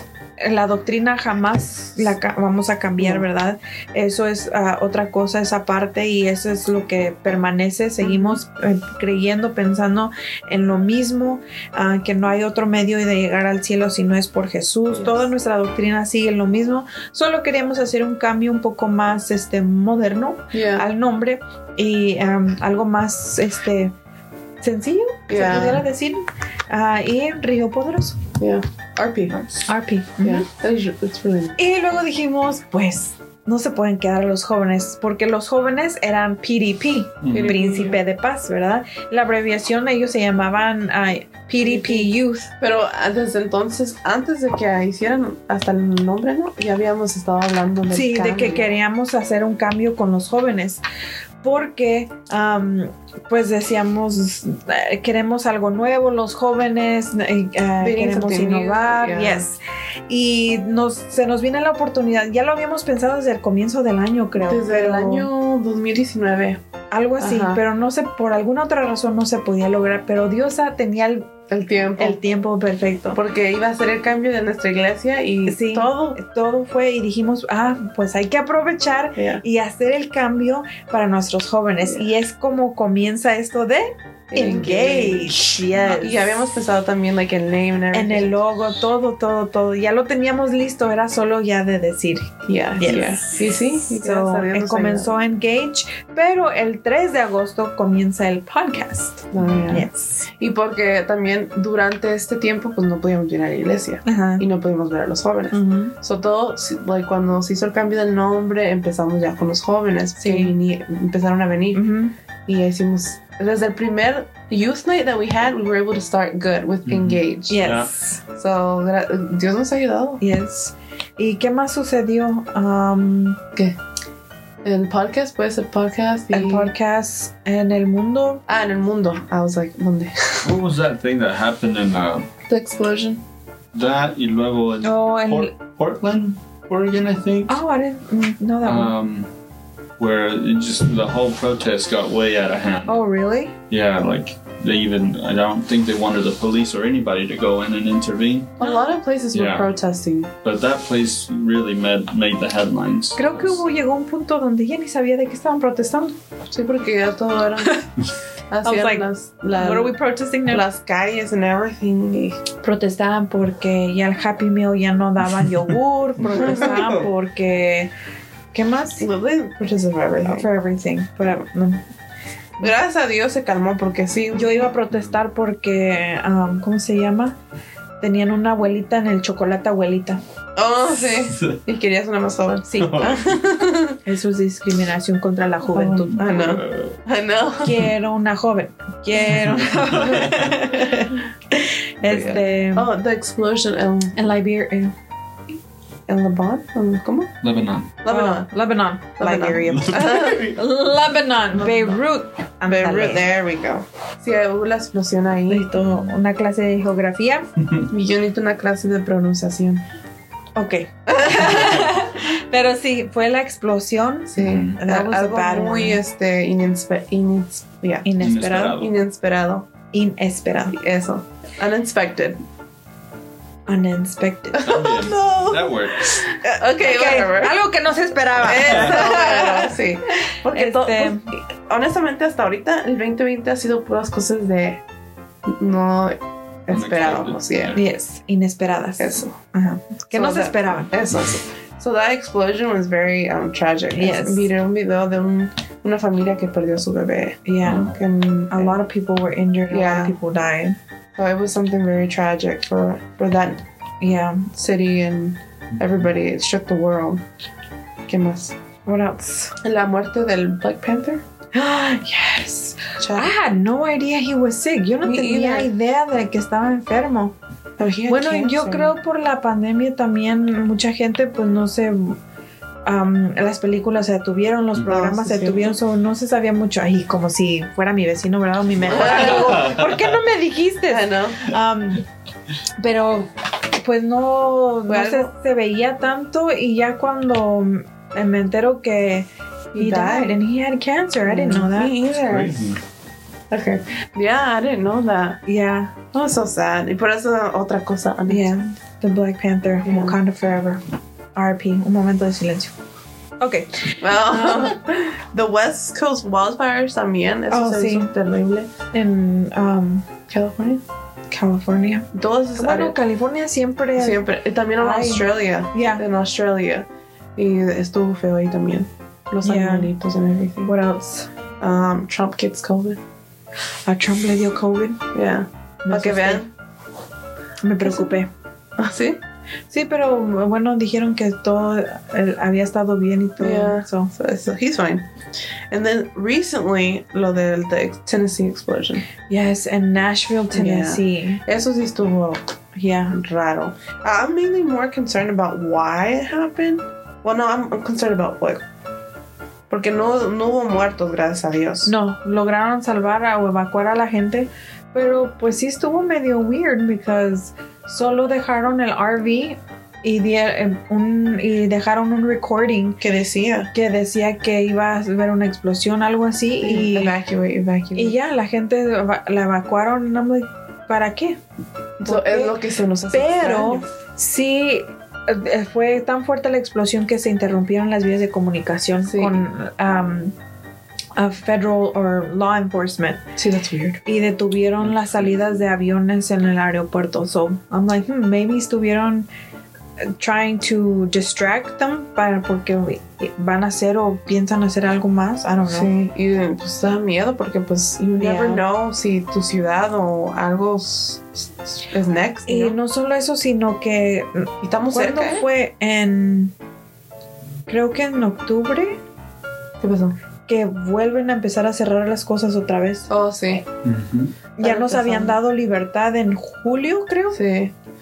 la doctrina jamás la ca- vamos a cambiar, No. ¿verdad? Eso es ah, otra cosa, esa parte y eso es lo que permanece. Seguimos eh, creyendo, pensando en lo mismo, ah, que no hay otro medio de llegar al cielo si no es por Jesús. Toda nuestra doctrina sigue lo mismo. Solo queríamos hacer un cambio un poco más este moderno Yeah, al nombre y am, algo más este sencillo, se pudiera yeah, decir. Ah, y Río Poderoso, yeah. RP. RP. Yeah, it's, it's really Y luego dijimos, pues no se pueden quedar los jóvenes, porque los jóvenes eran PDP, Mm. Príncipe de Paz, ¿verdad? La abreviación ellos se llamaban ay, PDP Youth. Pero ah, desde entonces, antes de que hicieran hasta el nombre, ¿no? Ya habíamos estado hablando del Sí, de que cambio. queríamos hacer un cambio con los jóvenes, porque am, pues decíamos, eh, queremos algo nuevo, los jóvenes, eh, eh, Being queremos something new, innovar, yeah. yes. Y nos, se nos viene la oportunidad, ya lo habíamos pensado desde el comienzo del año, creo. Desde el pero- año 2019. algo así, Ajá. pero no sé, por alguna otra razón no se podía lograr, pero Dios ah, tenía el El tiempo. El tiempo perfecto. porque iba a ser el cambio de nuestra iglesia y Sí. todo. Todo fue y dijimos, ah, pues hay que aprovechar Yeah, y hacer el cambio para nuestros jóvenes. Y es como comienza esto de Engage. yes. Y ya habíamos pensado también, like, el name and en el everything. logo, todo, todo, todo. Ya lo teníamos listo, era solo ya de decir. Yeah, Yes. yeah. Sí, sí. y gracias So, a Dios eh, nos comenzó Engage, pero el 3 de agosto comienza el podcast. ayudó. No, yeah. Yes. Y porque también durante este tiempo, pues no podíamos ir a la iglesia Ajá. y no podíamos ver a los jóvenes. Ujú. So, todo, si- like, cuando se hizo el cambio del nombre, empezamos ya con los jóvenes Sí. Mm. que vini- empezaron a venir. Ujú. Y ya hicimos, desde el primer youth night that we had, we were able to start good with Mhm. Engage. Yes. So, gra- Dios nos ha ayudado. Yes. ¿Y qué más sucedió? Um, El podcast, puede ser podcast. y- El podcast en el mundo. Ah, en el mundo. I was like, ¿dónde? What was that thing that happened in uh, The explosion. that y luego in Oh, el. Port- Portland, Oregon, I think? Oh, I didn't mm, know that one. Um, where it just the whole protest got way out of hand. Oh, really? Yeah, like they even I don't think they wanted the police or anybody to go in and intervene. A lot of places were Yeah. protesting. But that place really made made the headlines. Creo que hubo, llegó un punto donde ya ni sabía de qué estaban protestando. Sí, porque ya todo era. I was Hacían like, las, la- What are we protesting now? las calles and everything. y- protestaban porque ya el Happy Meal ya no daban yogur, protestaban porque ¿qué más? Well, they protested for everything. For everything, for- no. Gracias a Dios se calmó porque sí. Yo iba a protestar porque um, ¿cómo se llama? Tenían una abuelita en el chocolate abuelita. Oh, sí. Y querías una más joven. Ah, Sí. Eso es discriminación contra la juventud. I know. Uh, I know. Quiero una joven. Quiero una joven. Este Oh, the explosion en, en Liberia. en- en Lebanon. en- ¿Cómo? Lebanon. Lebanon. oh, Lebanon. Liberia. Lebanon. Beirut. Beirut, Ándale. Ah, there we go. Sí, hubo la explosión ahí. Necesito una clase de geografía. Y yo necesito una clase de pronunciación. Ok. Pero sí, fue la explosión Sí. Mm. That was a algo bad muy one. este inespe- ines- yeah, inesperada. Inesperado. inesperado. Inesperada. Eso. Unexpected. Unexpected. También. No. Oh, That works. Eh, okay, Ok, Ah, whatever. Algo que no se esperaba. Eso, bueno, sí. Porque to- Este- honestamente hasta ahorita el 2020 ha sido puras cosas de no esperábamos. yeah. Yes, inesperadas. Eso. Ajá. Que So no se that- esperaban. Eso, eso. So that explosion was very um, tragic. Yes. Miré un video de un- una familia que perdió su bebé. Yeah. Que, mm, A lot of people were injured. A lot Yeah. of people died. eh, So it was something very tragic for, for that Yeah. city and everybody. It shook the world. ¿Qué más? What else? La muerte del Black Panther. yes. I Chad. had no idea he was sick. Yo no Me tenía either. idea de que estaba enfermo. Oh, he had Bueno, yo cancer. creo por la pandemia también mucha gente, pues no sé, am, las películas se detuvieron, los No, programas sí, se sí. detuvieron, so, no se sabía mucho ahí, como si fuera mi vecino, ¿verdad? O mi mejor amigo. ¿Por qué no me dijiste? I know. Am, pero pues no, no Fue se, algo. se veía tanto y ya cuando mm, me entero que he He Mm-hmm. died and he had cancer, I didn't know that. Me either. Crazy. Okay. Yeah, I didn't know that. Yeah, Oh, so sad. Y por eso otra cosa. Yeah, the Black Panther, Yeah. Wakanda Forever. RP, un momento de silencio. Ok, Well, Ah. the West Coast wildfires también. Eso Oh, se sí. hizo terrible. en um, California. California. Todas esas Bueno, áreas. California siempre. Pues, Siempre. Y también en Ay. Australia. Yeah. En Australia. Y estuvo feo ahí también. Los Yeah. animalitos and everything. What else? Um, Trump gets COVID. A Trump le dio COVID. Yeah. Me Para que asusté, vean. Me preocupé. ¿Ah, sí? Sí, pero bueno, dijeron que todo eh, había estado bien y todo. Yeah. so. So, so he's fine. And then recently, lo del the Tennessee explosion. Yes, in Nashville, Tennessee. Eso sí estuvo Yeah. raro. I'm mainly more concerned about why it happened. Well, no, I'm, I'm concerned about like. Porque no, no hubo muertos, gracias a Dios. No, lograron salvar a- o evacuar a la gente, pero pues sí estuvo medio weird because solo dejaron el RV y, die- eh, un- y dejaron un recording ¿Qué decía? que decía que iba a haber una explosión, algo así, y, evacuate, evacuate. y ya la gente eva- la evacuaron. and I'm like, ¿Para qué? So, es lo que se nos hace. Pero extraño. sí eh, fue tan fuerte la explosión que se interrumpieron las vías de comunicación Sí. con um, a federal or law enforcement Sí, that's weird. y detuvieron las salidas de aviones en el aeropuerto. So I'm like, hmm, maybe estuvieron eh, trying to distract them para porque van a hacer o piensan hacer algo más. I don't know. Sí, y eh, pues da miedo porque pues you never Yeah. know si tu ciudad o algo s- s- es next. Y ¿no? no solo eso, sino que Y estamos ¿Cuándo cerca. ¿eh? fue? En. Creo que en octubre. ¿Qué pasó? Que vuelven a empezar a cerrar las cosas otra vez. Oh, sí. Mm-hmm, ya nos empezando. habían dado libertad en julio, creo. Sí.